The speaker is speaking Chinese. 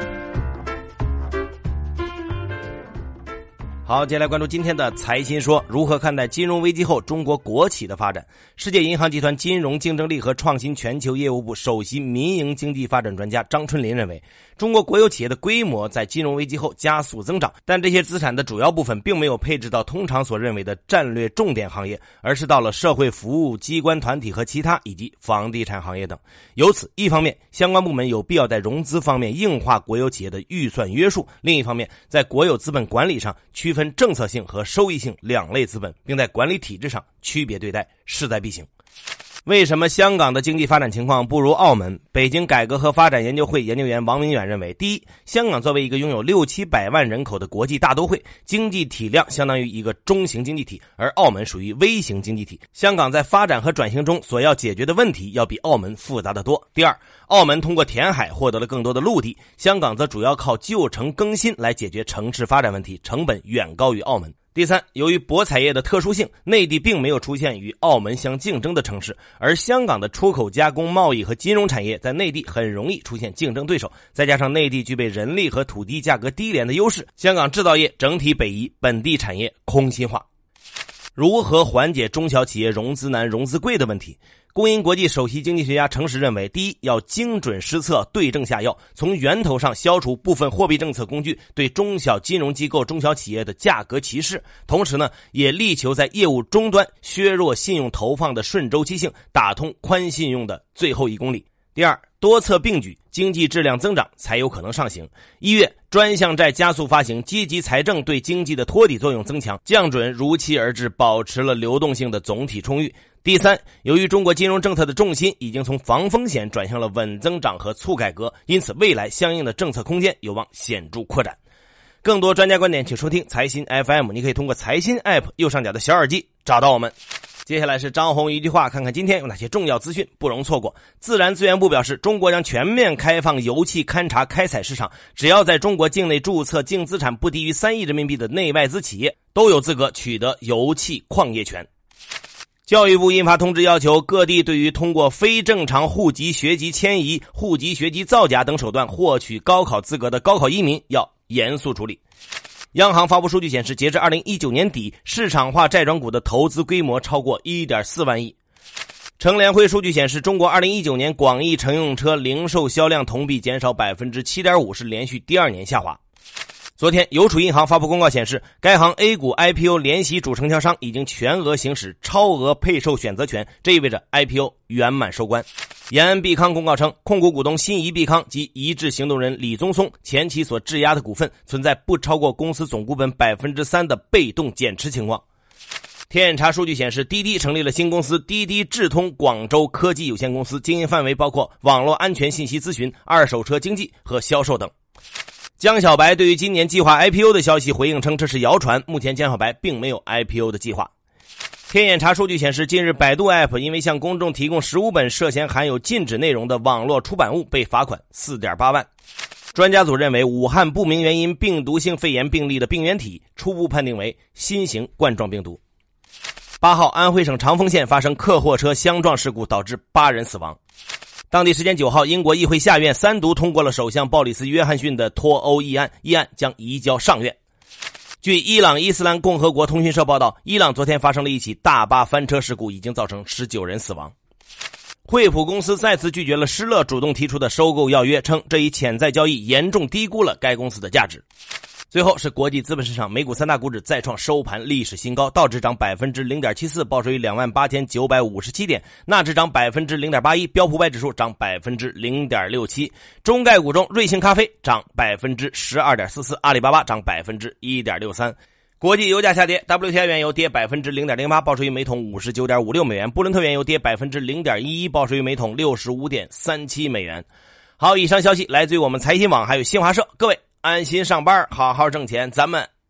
好，接下来关注今天的财新说，如何看待金融危机后中国国企的发展？世界银行集团金融竞争力和创新全球业务部首席民营经济发展专家张春林认为。中国国有企业的规模在金融危机后加速增长，但这些资产的主要部分并没有配置到通常所认为的战略重点行业，而是到了社会服务、机关团体和其他以及房地产行业等。由此，一方面相关部门有必要在融资方面硬化国有企业的预算约束；另一方面，在国有资本管理上区分政策性和收益性两类资本，并在管理体制上区别对待，势在必行。为什么香港的经济发展情况不如澳门？北京改革和发展研究会研究员王明远认为，第一，香港作为一个拥有六七百万人口的国际大都会，经济体量相当于一个中型经济体，而澳门属于微型经济体。香港在发展和转型中所要解决的问题要比澳门复杂的多。第二，澳门通过填海获得了更多的陆地，香港则主要靠旧城更新来解决城市发展问题，成本远高于澳门。第三，由于博彩业的特殊性，内地并没有出现与澳门相竞争的城市，而香港的出口加工贸易和金融产业在内地很容易出现竞争对手。再加上内地具备人力和土地价格低廉的优势，香港制造业整体北移，本地产业空心化。如何缓解中小企业融资难、融资贵的问题？工银国际首席经济学家程实认为，第一，要精准施策，对症下药，从源头上消除部分货币政策工具对中小金融机构、中小企业的价格歧视。同时呢，也力求在业务终端削弱信用投放的顺周期性，打通宽信用的最后一公里。第二，多策并举，经济质量增长才有可能上行。一月，专项债加速发行，积极财政对经济的托底作用增强，降准如期而至，保持了流动性的总体充裕。第三，由于中国金融政策的重心已经从防风险转向了稳增长和促改革，因此未来相应的政策空间有望显著扩展。更多专家观点，请收听财新 FM。你可以通过财新 App 右上角的小耳机找到我们。接下来是张红一句话，看看今天有哪些重要资讯不容错过。自然资源部表示，中国将全面开放油气勘查开采市场，只要在中国境内注册净资产不低于三亿人民币的内外资企业，都有资格取得油气矿业权。教育部印发通知，要求各地对于通过非正常户籍学籍迁移、户籍学籍造假等手段获取高考资格的高考移民要严肃处理。央行发布数据显示，截至二零一九年底，市场化债转股的投资规模超过一点四万亿。乘联会数据显示，中国二零一九年广义乘用车零售销量同比减少百分之七点五，是连续第二年下滑。昨天，邮储银行发布公告显示，该行 A 股 IPO 联席主承销商已经全额行使超额配售选择权，这意味着 IPO 圆满收官。延安必康公告称，控股股东新怡必康及一致行动人李宗松前期所质押的股份存在不超过公司总股本百分之三的被动减持情况。天眼查数据显示，滴滴成立了新公司滴滴智通广州科技有限公司，经营范围包括网络安全信息咨询、二手车经纪和销售等。江小白对于今年计划 IPO 的消息回应称，这是谣传。目前江小白并没有 IPO 的计划。天眼查数据显示，近日百度 App 因为向公众提供十五本涉嫌含有禁止内容的网络出版物，被罚款四点八万。专家组认为，武汉不明原因病毒性肺炎病例的病原体初步判定为新型冠状病毒。八号，安徽省长丰县发生客货车相撞事故，导致八人死亡。当地时间九号，英国议会下院三读通过了首相鲍里斯·约翰逊的脱欧议案，议案将移交上院。据伊朗伊斯兰共和国通讯社报道，伊朗昨天发生了一起大巴翻车事故，已经造成十九人死亡。惠普公司再次拒绝了施乐主动提出的收购要约，称这一潜在交易严重低估了该公司的价值。最后是国际资本市场美股三大股指再创收盘历史新高道指涨百分之零点七四报收于两万八千九百五十七点纳指涨百分之零点八一标普五百指数涨百分之零点六七。中概股中瑞幸咖啡涨百分之十二点四四阿里巴巴涨百分之一点六三。国际油价下跌 wti 原油跌百分之零点零八报收于每桶五十九点五六美元布伦特原油跌百分之零点一一报收于每桶六十五点三七美元。好以上消息来自于我们财新网还有新华社。各位安心上班好好挣钱咱们